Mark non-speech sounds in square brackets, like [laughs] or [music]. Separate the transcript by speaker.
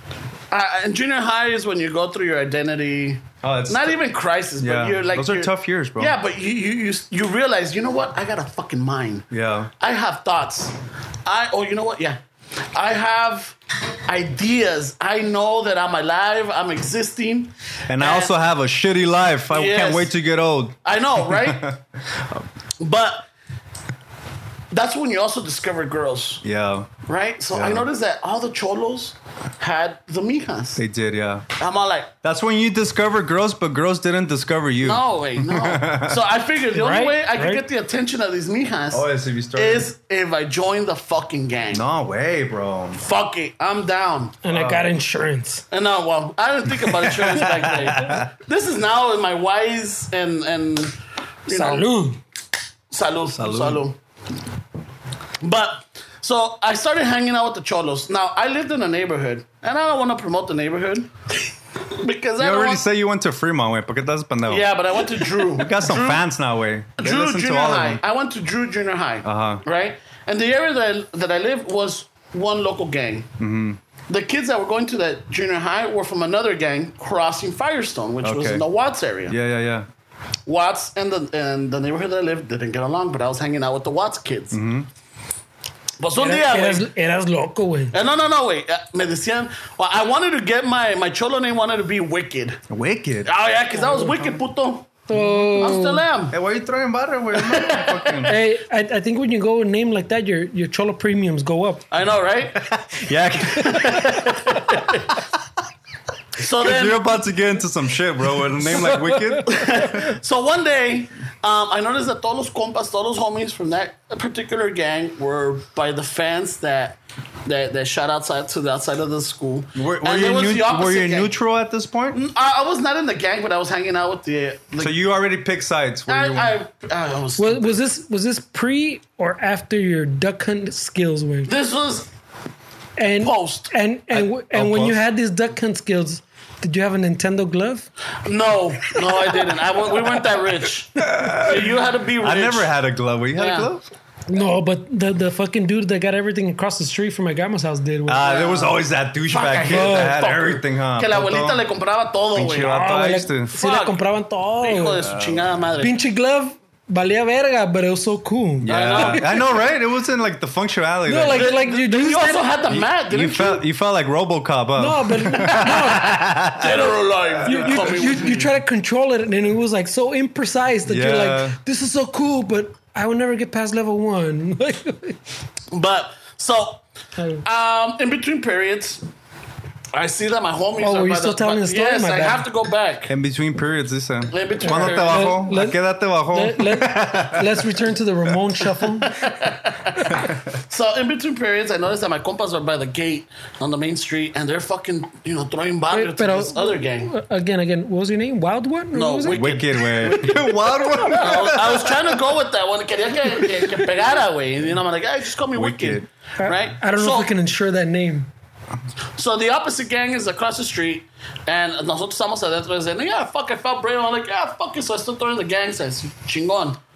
Speaker 1: Uh, in junior high is when you go through your identity.
Speaker 2: Oh, it's-
Speaker 1: not even crisis,
Speaker 2: Yeah.
Speaker 1: but you're like
Speaker 2: Those are
Speaker 1: you're-
Speaker 2: tough years, bro.
Speaker 1: Yeah, but you, you you you realize, you know what? I got a fucking mind.
Speaker 2: yeah.
Speaker 1: I have thoughts. I oh, you know what? Yeah, I have ideas. I know that I'm alive. I'm existing.
Speaker 2: And I also have a shitty life. I
Speaker 1: uh, Yes.
Speaker 2: can't wait to get old.
Speaker 1: I know,
Speaker 2: [laughs]
Speaker 1: right? but that's when you also discover girls,
Speaker 2: Yeah,
Speaker 1: right? So I
Speaker 2: Yeah.
Speaker 1: noticed that all the cholos had the mijas.
Speaker 2: they did. Yeah.
Speaker 1: I'm all like,
Speaker 2: That's when you discover girls, but girls didn't discover you.
Speaker 1: no way,
Speaker 2: [laughs]
Speaker 1: no. so I figured the only
Speaker 3: Right,
Speaker 1: way I could
Speaker 3: right.
Speaker 1: get the attention of these mijas
Speaker 2: Oh, yes, if you start.
Speaker 1: is if I join the fucking gang.
Speaker 2: No way, bro.
Speaker 1: Fuck it, I'm down.
Speaker 3: And I got insurance.
Speaker 1: And no, well, I didn't think about insurance back then. This is now in my wise and and you know,
Speaker 3: Salud.
Speaker 1: Salud.
Speaker 2: Salud.
Speaker 1: Salud. But so I started hanging out with the cholos. Now I lived in a neighborhood, and I don't want to promote the neighborhood [laughs] because I
Speaker 2: You
Speaker 1: don't
Speaker 2: already
Speaker 1: want-
Speaker 2: say you went to Fremont, way, porque estás pendejo.
Speaker 1: yeah. But I went to Drew.
Speaker 2: You got some fans now, way. They
Speaker 1: Drew
Speaker 2: listen
Speaker 1: Junior
Speaker 2: to all of
Speaker 1: High.
Speaker 2: them.
Speaker 1: I went to Drew Junior High.
Speaker 2: Uh-huh.
Speaker 1: Right, and the area that I, that I lived was one local gang.
Speaker 2: Mm-hmm.
Speaker 1: The kids that were going to that junior high were from another gang crossing Firestone, which was
Speaker 2: Okay.
Speaker 1: in the Watts area.
Speaker 2: Yeah, yeah, yeah.
Speaker 1: Watts and the and the neighborhood that I lived didn't get along, but I was hanging out with the Watts kids.
Speaker 2: Mm-hmm.
Speaker 1: But so
Speaker 3: Eras,
Speaker 1: yeah,
Speaker 3: eras, eras loco, güey.
Speaker 1: Uh, no, no, no, wait. Uh, me decían, well, I wanted to get my, my cholo name wanted to be Wicked.
Speaker 2: Wicked.
Speaker 1: Oh, yeah, because I was wicked, puto. I still am.
Speaker 2: Hey, why you throwing butter? Where fucking...
Speaker 3: Oh. Hey, I, I think when you go with a name like that, your your cholo premiums go up.
Speaker 1: I know, right?
Speaker 2: [laughs]
Speaker 1: [laughs]
Speaker 2: Yeah,
Speaker 1: So
Speaker 2: you're
Speaker 1: then,
Speaker 2: about to get into some shit, bro. With a name like Wicked.
Speaker 1: so one day, um, I noticed that todos los compas, todos los homies from that particular gang were by the fans that that, that shot outside to the outside of the school.
Speaker 2: Were, were
Speaker 1: And it
Speaker 2: you,
Speaker 1: was the
Speaker 2: neut- were
Speaker 1: opposite Mm.
Speaker 2: you
Speaker 1: gang.
Speaker 2: neutral at this point?
Speaker 1: I, I was not in the gang, but I was hanging out with the. the
Speaker 2: So you already picked sides. Were you
Speaker 1: I, I, I was.
Speaker 3: Was, was this was this pre or after your duck hunt skills, güey?
Speaker 1: this was
Speaker 3: and
Speaker 1: Post.
Speaker 3: and and, w
Speaker 2: oh,
Speaker 3: and when you
Speaker 2: post.
Speaker 3: had these duck hunt skills did you have a nintendo glove
Speaker 1: no, no, I didn't. I wa- we weren't that rich. So you had to be rich.
Speaker 2: I never had a glove. You had
Speaker 1: Yeah.
Speaker 2: a glove?
Speaker 3: no but the the fucking dude that got everything across the street from my grandma's house did
Speaker 1: Ah,
Speaker 3: was
Speaker 2: Uh, there was always that douchebag kid that had
Speaker 1: Fucker.
Speaker 2: everything, huh?
Speaker 1: Que la abuelita
Speaker 2: Puto.
Speaker 1: le compraba todo, güey.
Speaker 2: Pinche
Speaker 3: Oh,
Speaker 2: vato, I used to-
Speaker 3: si la
Speaker 1: fuck.
Speaker 3: compraban todo
Speaker 1: Hijo de
Speaker 3: güey.
Speaker 1: su chingada madre.
Speaker 3: pinche glove valía verga but it was so cool
Speaker 1: I
Speaker 2: Yeah. I know, right? It was in like the functionality.
Speaker 3: no
Speaker 2: that-
Speaker 3: like like you
Speaker 1: you
Speaker 3: used
Speaker 1: also had
Speaker 3: that-
Speaker 1: the mat, didn't
Speaker 2: you
Speaker 1: you?
Speaker 2: felt you felt like RoboCop, oh. huh?
Speaker 1: [laughs]
Speaker 3: no but no
Speaker 1: Dead or alive.
Speaker 3: you, you,
Speaker 1: coming
Speaker 3: you,
Speaker 1: with
Speaker 3: you
Speaker 1: me.
Speaker 3: try to control it and it was like so imprecise that you're
Speaker 2: Yeah.
Speaker 3: like this is so cool but I will never get past level one. [laughs]
Speaker 1: But so
Speaker 3: I
Speaker 1: um, in between periods, I see that my homies.
Speaker 3: Oh,
Speaker 1: are
Speaker 3: were you
Speaker 1: by
Speaker 3: still telling
Speaker 1: by-
Speaker 3: the story?
Speaker 1: Yes,
Speaker 3: My
Speaker 1: I
Speaker 3: bad.
Speaker 1: have to go back.
Speaker 2: En between periods, dice.
Speaker 1: En between
Speaker 2: ¿Cuándo te
Speaker 1: periods.
Speaker 2: bajó?
Speaker 3: Let-
Speaker 2: ¿A qué edad te bajó?
Speaker 3: Let, us return to the Ramon shuffle.
Speaker 1: [laughs] So in between periods, I noticed that my compas are by the gate on the main street, and they're fucking you know throwing barrio
Speaker 3: Wait,
Speaker 1: to
Speaker 3: pero-
Speaker 1: this other gang.
Speaker 3: Again, again. What was your name? Wild One? Or
Speaker 1: No,
Speaker 3: what was
Speaker 1: [laughs]
Speaker 3: it?
Speaker 1: Wicked.
Speaker 2: Wicked, [laughs] güey. Wild
Speaker 1: [laughs]
Speaker 2: one.
Speaker 1: I was, I was trying to go with that one. Quería que, que, que pegara, güey. You know, I'm like, hey, just call me Wicked. Right?
Speaker 3: I don't know
Speaker 1: so,
Speaker 3: if we can ensure that name.
Speaker 1: So the opposite gang is across the street, and nosotros estamos adentro. And saying, yeah, fuck, I felt brave. I'm like, yeah, fuck it. So I still throwing the gang signs. Chingon.